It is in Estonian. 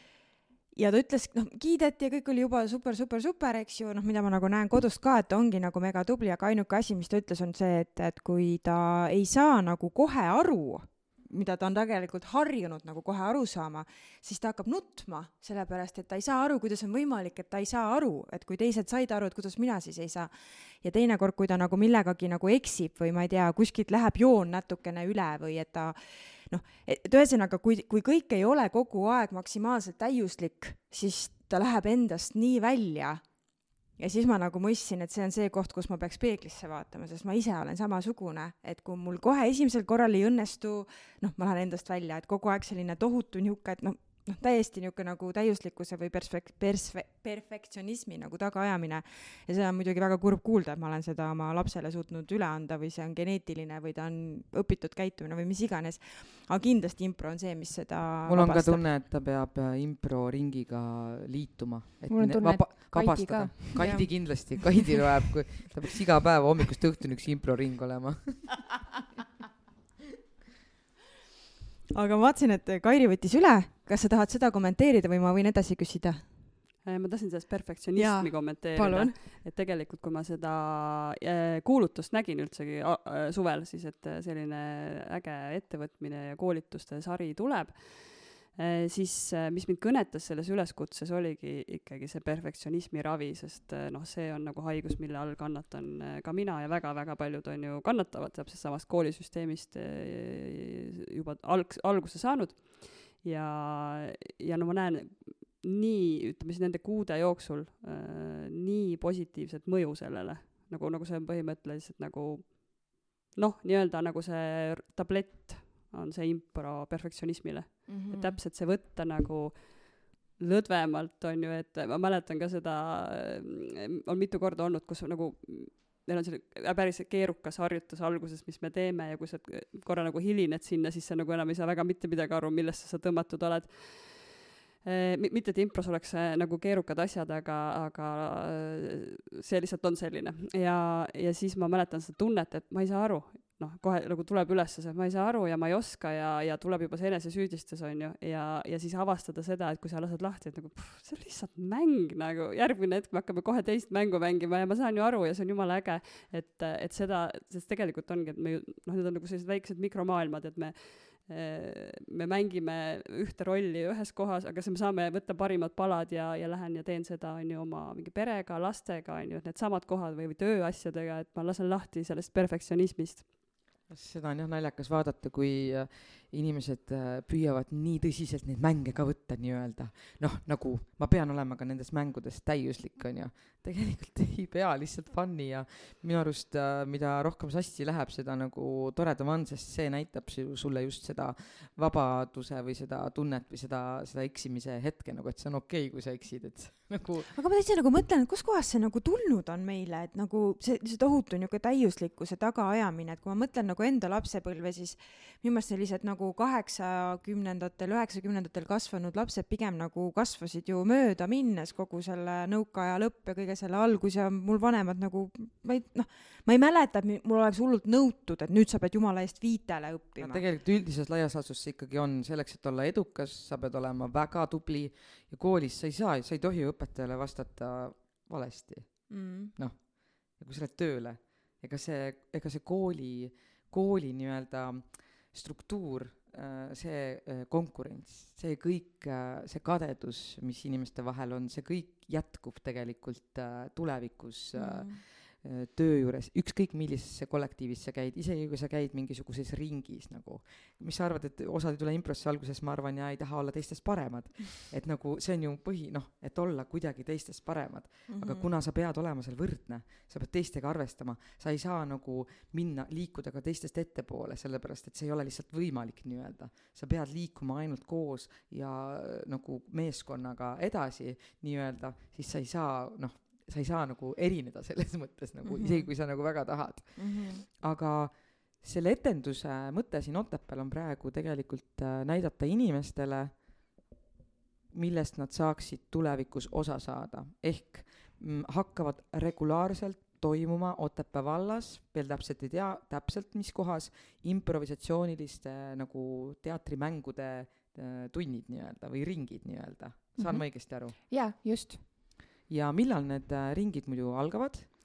ja ta ütles, noh, kiideti ja kõik oli juba super, super, super, eks ju, noh, mida ma nagu näen kodust ka, et ta ongi nagu mega tubli, aga ainuke asi, mis ta ütles, on see, et, et kui ta ei saa nagu kohe aru, mida ta on tegelikult harjunud nagu kohe aru saama, siis ta hakkab nutma, sellepärast et ta ei saa aru, kuidas on võimalik, et ta ei saa aru, et kui teised said aru, et kuidas mina siis ei saa. Ja teinekord, kui ta nagu millegagi nagu eksib või ma ei tea, kuskilt läheb joon natukene üle või et ta noh, et ühesõnaga, kui, kui kõik ei ole kogu aeg maksimaalselt täiuslik, siis ta läheb endast nii välja. ja siis ma nagu mõistsin, et see on see koht, kus ma peaks peeglisse vaatama, sest ma ise olen samasugune, et kui mul kohe esimesel korral ei õnnestu, noh, ma lähen endast välja, et kogu aeg selline tohutu nihuke, et noh, noh, täiesti niisugune nagu täiuslikkuse või persfek-, persfe-, perfektsionismi nagu tagaajamine ja seda on muidugi väga kurb kuulda, et ma olen seda oma lapsele suutnud üle anda või see on geneetiline või ta on õpitud käitumine või mis iganes. aga kindlasti impro on see, mis seda mul on ka vabastab. tunne, et ta peab äh, improringiga liituma, et Mul on ne- tunne, vaba-, kabastada. Kaidi kindlasti, Kaidi loeb, kui ta peaks iga päev hommikust õhtuni üks improring olema. aga ma vaatasin, et Kairi võttis üle, kas sa tahad seda kommenteerida või ma võin edasi küsida? Äh, ma tahtsin sellest perfektsionismi kommenteerida. et tegelikult kui ma seda äh, kuulutust nägin üldsegi äh, suvel siis, et selline äge ettevõtmine ja koolituste sari tuleb, siis mis mind kõnetas selles üleskutses, oligi ikkagi see perfektsionismi ravi, sest noh, see on nagu haigus, mille all kannatan ka mina ja väga-väga paljud on ju kannatavad täpselt samast koolisüsteemist juba alg-, alguse saanud ja, ja no ma näen nii, ütleme siis nende kuude jooksul äh, nii positiivset mõju sellele, nagu, nagu see on põhimõtteliselt nagu noh, nii-öelda nagu see tablett on see impro perfektsionismile mm. -hmm. et täpselt see võtta nagu lõdvemalt on ju, et ma mäletan ka seda, on mitu korda olnud, kus nagu meil on selline päris keerukas harjutus alguses, mis me teeme ja kui sa korra nagu hilined sinna, siis sa nagu enam ei saa väga mitte midagi aru, millesse sa tõmmatud oled. Eh, mi- mitte, et impros oleks eh, nagu keerukad asjad, aga, aga eh, see lihtsalt on selline. Ja, ja siis ma mäletan seda tunnet, et ma ei saa aru, noh, kohe nagu tuleb üles see, et ma ei saa aru ja ma ei oska ja, ja tuleb juba see enesesüüdistus, on ju, ja, ja siis avastada seda, et kui sa lased lahti, et nagu pff, see on lihtsalt mäng nagu, järgmine hetk me hakkame kohe teist mängu mängima ja ma saan ju aru ja see on jumala äge, et, et seda, sest tegelikult ongi, et me ju noh, need on nagu sellised väiksed mikromaailmad, et me me mängime ühte rolli ühes kohas, aga siis me saame võtta parimad palad ja, ja lähen ja teen seda, on ju, oma mingi perega, lastega, on ju, et needsamad kohad või, või tööasjadega, et ma lasen lahti sellest perfektsionismist. Seda on jah naljakas vaadata, kui äh, inimesed äh, püüavad nii tõsiselt neid mänge ka võtta nii-öelda. noh, nagu ma pean olema ka nendes mängudes täiuslik, onju. tegelikult ei pea, lihtsalt fun'i ja minu arust äh, mida rohkem sassi läheb, seda nagu toredam on, sest see näitab su- sulle just seda vabaduse või seda tunnet või seda, seda eksimise hetke nagu, et see on okei okay,, kui sa eksid, et nagu aga ma täitsa nagu mõtlen, et kuskohast see nagu tulnud on meile, et nagu see, see tohutu niisugune täiuslikkuse tagaajamine, et kui ma mõtlen nagu enda lapsepõlve, siis minu meelest sellised nagu kaheksakümnendatel, üheksakümnendatel kasvanud lapsed pigem nagu kasvasid ju mööda minnes kogu selle nõukaaja lõpp ja kõige selle algus ja mul vanemad nagu, ma ei noh, ma ei mäleta, et mul oleks hullult nõutud, et nüüd sa pead jumala eest viitele no õppima. tegelikult üldises laias laastus see ikkagi on selleks, et olla edukas, sa pead olema väga tubli ja koolis sa ei saa, sa ei tohi õpetajale vastata valesti. Mm. ja kui sa lähed tööle, ega see, ega see kooli, kooli nii-öelda struktuur, see äh, konkurents, see kõik, see kadedus, mis inimeste vahel on, see kõik jätkub tegelikult äh, tulevikus äh, Mm. äh, töö juures, ükskõik millisesse kollektiivis sa käid, isegi kui sa käid mingisuguses ringis nagu, mis sa arvad, et osad ei tule improsse alguses, ma arvan, ja ei taha olla teistest paremad. et nagu see on ju põhi, noh, et olla kuidagi teistest paremad. Mhm. aga kuna sa pead olema seal võrdne, sa pead teistega arvestama, sa ei saa nagu minna, liikuda ka teistest ettepoole, sellepärast et see ei ole lihtsalt võimalik nii-öelda. sa pead liikuma ainult koos ja äh, nagu meeskonnaga edasi nii-öelda, siis sa ei saa noh, sa ei saa nagu erineda selles mõttes nagu mm, Mhm. -hmm. isegi kui sa nagu väga tahad. Mhm. aga selle etenduse mõte siin Otepääl on praegu tegelikult äh, näidata inimestele, millest nad saaksid tulevikus osa saada, ehk mm, hakkavad regulaarselt toimuma Otepää vallas, veel täpselt ei tea täpselt, mis kohas, improvisatsiooniliste nagu teatrimängude äh, tunnid nii-öelda või ringid nii-öelda, saan Mhm. ma õigesti aru? jaa, just. Ja millal need äh, ringid muidu algavad?